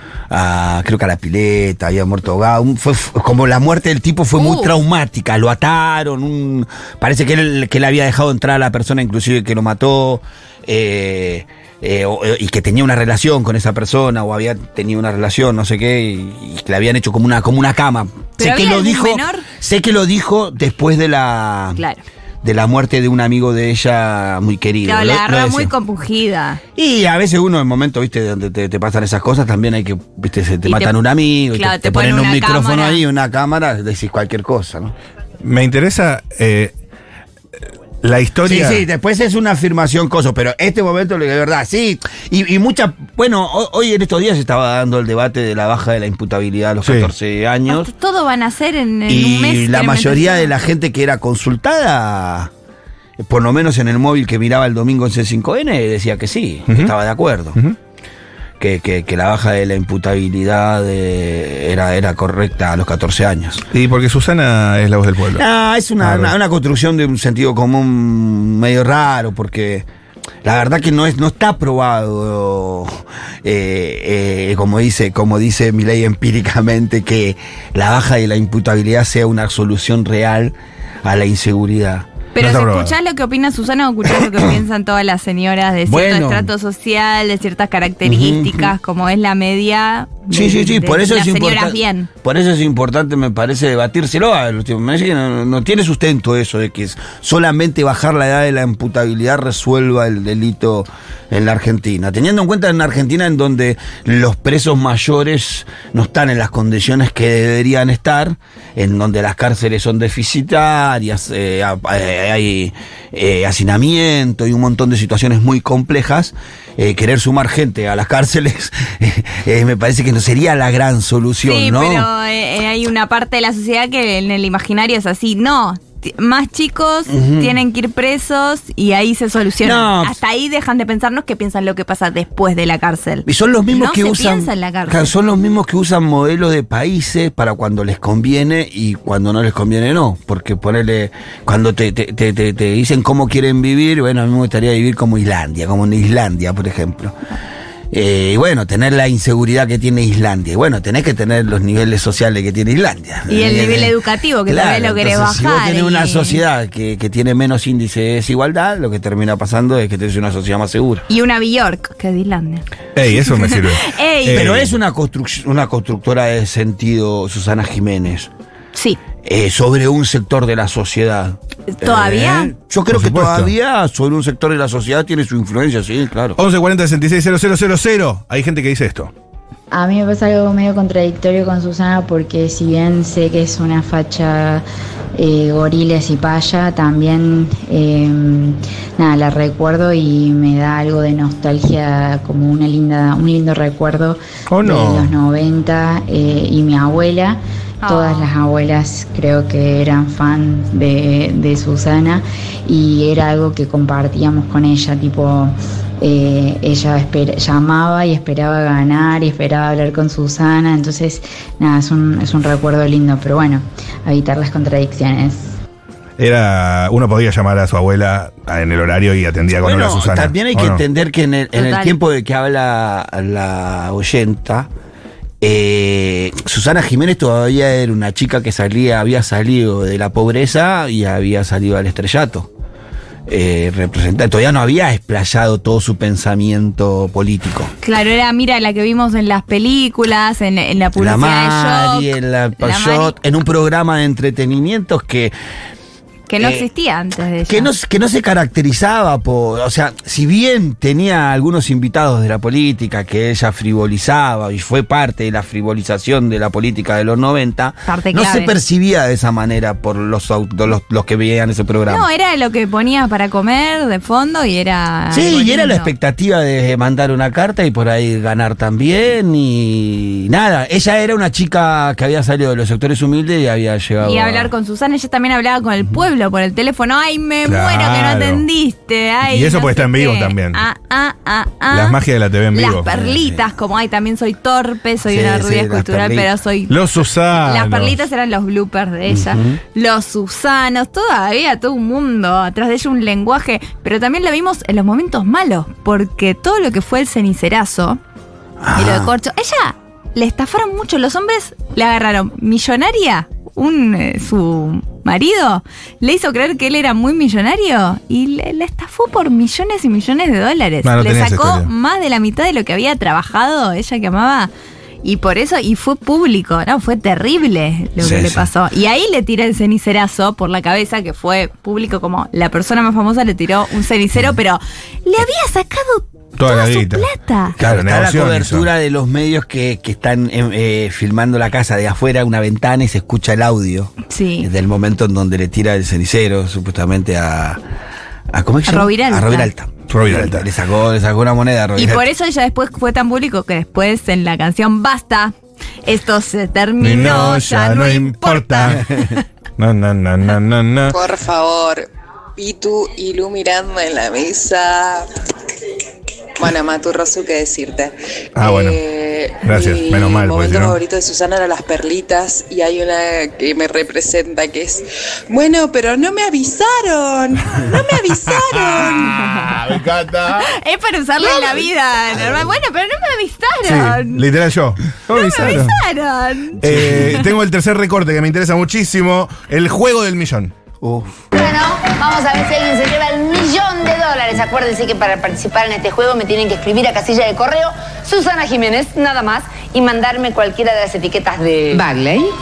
a, creo que a la pileta, había muerto ahogado. Un- fue, fue- como la muerte del tipo fue muy Uh. traumática, lo ataron, un- parece que él, que le había dejado entrar a la persona inclusive que lo mató. eh, eh, o- eh, y que tenía una relación con esa persona o había tenido una relación, no sé qué, y, y que le habían hecho como una, como una cama. ¿Pero sé que había lo algún dijo, menor? Sé que lo dijo después de la Claro. de la muerte de un amigo de ella muy querido. Claro, Lo- la lo agarra decía. muy compungida. y a veces uno en el momento, viste, donde te, te pasan esas cosas, también hay que, viste, se te Y te- matan un amigo, y claro, te, te ponen, un una micrófono cámara. ahí, una cámara, decís cualquier cosa, ¿no? Me interesa eh, la Sí, historia. sí, después es una afirmación, cosa, pero este momento, de verdad, sí. Y, y mucha. Bueno, ho- hoy en estos días se estaba dando el debate de la baja de la imputabilidad a los Sí. 14 años. Todo van a hacer en, en un mes. Y la tremendo. mayoría de la gente que era consultada, por lo menos en el móvil que miraba el domingo en C5N, decía que sí, que Ujú. estaba de acuerdo. Ujú. que, que- que la baja de la imputabilidad eh, era, era correcta a los 14 años. Y porque Susana es la voz del pueblo. Ah, es una, Claro. una, una construcción de un sentido común medio raro, porque la verdad que no es, no está probado, eh, eh, como dice, como dice mi ley empíricamente, que la baja de la imputabilidad sea una solución real a la inseguridad. No Pero está si aprobado. escuchás lo que opina Susana o escuchás lo que piensan todas las señoras de cierto Bueno. estrato social, de ciertas características, como es la media. de- Sí, sí, sí, de- por de eso es las señoras importante. bien. Por eso es importante, me parece, debatírselo a los tiempos. Me parece que no, no tiene sustento eso de que es- solamente bajar la edad de la imputabilidad resuelva el delito en la Argentina. Teniendo en cuenta en Argentina en donde los presos mayores no están en las condiciones que deberían estar, en donde las cárceles son deficitarias, eh, a- eh, hay eh, hacinamiento y un montón de situaciones muy complejas, eh, querer sumar gente a las cárceles eh, me parece que no sería la gran solución, Sí, ¿no? pero eh, eh, hay una parte de la sociedad que en el imaginario es así. No, t- más chicos tienen que ir presos y ahí se soluciona. No. Hasta ahí dejan de pensarnos que piensan lo que pasa después de la cárcel. Y son los mismos No que se usan. piensa en la cárcel. Claro, son los mismos que usan modelos de países para cuando les conviene y cuando no les conviene no. Porque ponele, cuando te, te, te, te- te dicen cómo quieren vivir, bueno, a mí me gustaría vivir como Islandia, como en Islandia, por ejemplo. Eh, y bueno, tener la inseguridad que tiene Islandia. Y bueno, tenés que tener los niveles sociales que tiene Islandia. Eh, Y el nivel educativo, que Claro, también lo querés entonces, Si vos bajar. tenés una y- sociedad que, que tiene menos índice de desigualdad, lo que termina pasando es que tenés una sociedad más segura. Y una Bjork, que es de Islandia. Ey, eso me sirve. Eh, Ey. Pero es una, construc- una constructora de sentido, Susana Jiménez. Sí. eh, sobre un sector de la sociedad. ¿Todavía? Eh, Yo creo Por que supuesto. todavía sobre un sector de la sociedad tiene su influencia, sí, claro. 1140 66 000. Hay gente que dice esto. A mí me pasa algo medio contradictorio con Susana porque si bien sé que es una facha eh, goriles y paya, también eh, nada, la recuerdo y me da algo de nostalgia, como una linda, un lindo recuerdo Oh, no. de los 90 eh, y mi abuela. Todas las abuelas creo que eran fan de, de Susana y era algo que compartíamos con ella, tipo eh, ella esper- llamaba y esperaba ganar y esperaba hablar con Susana, entonces nada, es un, es un recuerdo lindo, pero bueno, a evitar las contradicciones. Era, uno podía llamar a su abuela en el horario y atendía con Bueno, una Susana. también hay ¿o que no? entender que en el, en el Total. tiempo de que habla la oyenta, eh, Susana Jiménez todavía era una chica que salía, había salido de la pobreza y había salido al estrellato. Eh, representa- todavía no había explayado todo su pensamiento político. Claro, era, mira, la que vimos en las películas, en, en la La publicidad de Mari, Shock, en la la Pajot, en un programa de entretenimientos que que no eh, existía antes de ella. que no, que no se caracterizaba por, o sea, si bien tenía algunos invitados de la política que ella frivolizaba y fue parte de la frivolización de la política de los 90, Parte no clave. se percibía de esa manera por los, auto- los, los que veían ese programa. No, era lo que ponías para comer de fondo y era. Sí, algo y era la lindo. expectativa de mandar una carta y por ahí ganar también y nada. Ella era una chica que había salido de los sectores humildes y había llegado Y a- hablar con Susana, ella también hablaba con el pueblo por el teléfono. Ay, me Claro. muero que no atendiste. Ay, Y eso no porque sé está en vivo qué. también. Ah, ah, ah, ah. Las magias de la TV en Las vivo. perlitas, como ay, también soy torpe, soy Sí, una sí, rubia las escultural, perlitas. pero soy. Los Susana. Las perlitas eran los bloopers de ella. Ujú. Los Susanos, todavía todo un mundo. Atrás de ella un lenguaje. Pero también la vimos en los momentos malos. Porque todo lo que fue el cenicerazo y Ah. lo de Corcho. Ella le estafaron mucho. Los hombres le agarraron millonaria. Un, eh, su marido le hizo creer que él era muy millonario y le- la estafó por millones y millones de dólares. Ah, no le tenía esa sacó historia. más de la mitad de lo que había trabajado ella que amaba. Y por eso, y fue público, ¿no? Fue terrible lo Sí, que le sí. pasó. Y ahí le tira el cenicerazo por la cabeza, que fue público como la persona más famosa le tiró un cenicero, pero le había sacado Toda la su guita. plata. Claro, está la negocio cobertura de los medios que, que están em, eh, filmando la casa de afuera, una ventana y se escucha el audio Sí. del momento en donde le tira el cenicero supuestamente a... a ¿Cómo es A que se llama? Roviralta. A Roviralta. Roviralta. Le sacó, le sacó una moneda a Y Roviralta. por eso ella después fue tan público que después en la canción Basta, esto se terminó, ya no hay importa. No, no, no, no, no, no. Por favor, Pitu y Lu mirando en la mesa. Bueno, Maturrosu, qué decirte. Ah, bueno. Eh, Gracias, mi menos mal, porque momento si no. favorito de Susana era las perlitas y hay una que me representa que es, bueno, pero no me avisaron, no me Ah, avisaron. me encanta. Es para usarlo en la vida, normal. Bueno, pero no me Sí, avisaron. literal yo. No, no me avisaron. Eh, tengo el tercer recorte que me interesa muchísimo: el juego del millón. Bueno, vamos a ver si alguien se lleva el millón de dólares. Acuérdense que para participar en este juego me tienen que escribir a casilla de correo Susana Jiménez, nada más, y mandarme cualquiera de las etiquetas de... Bagley.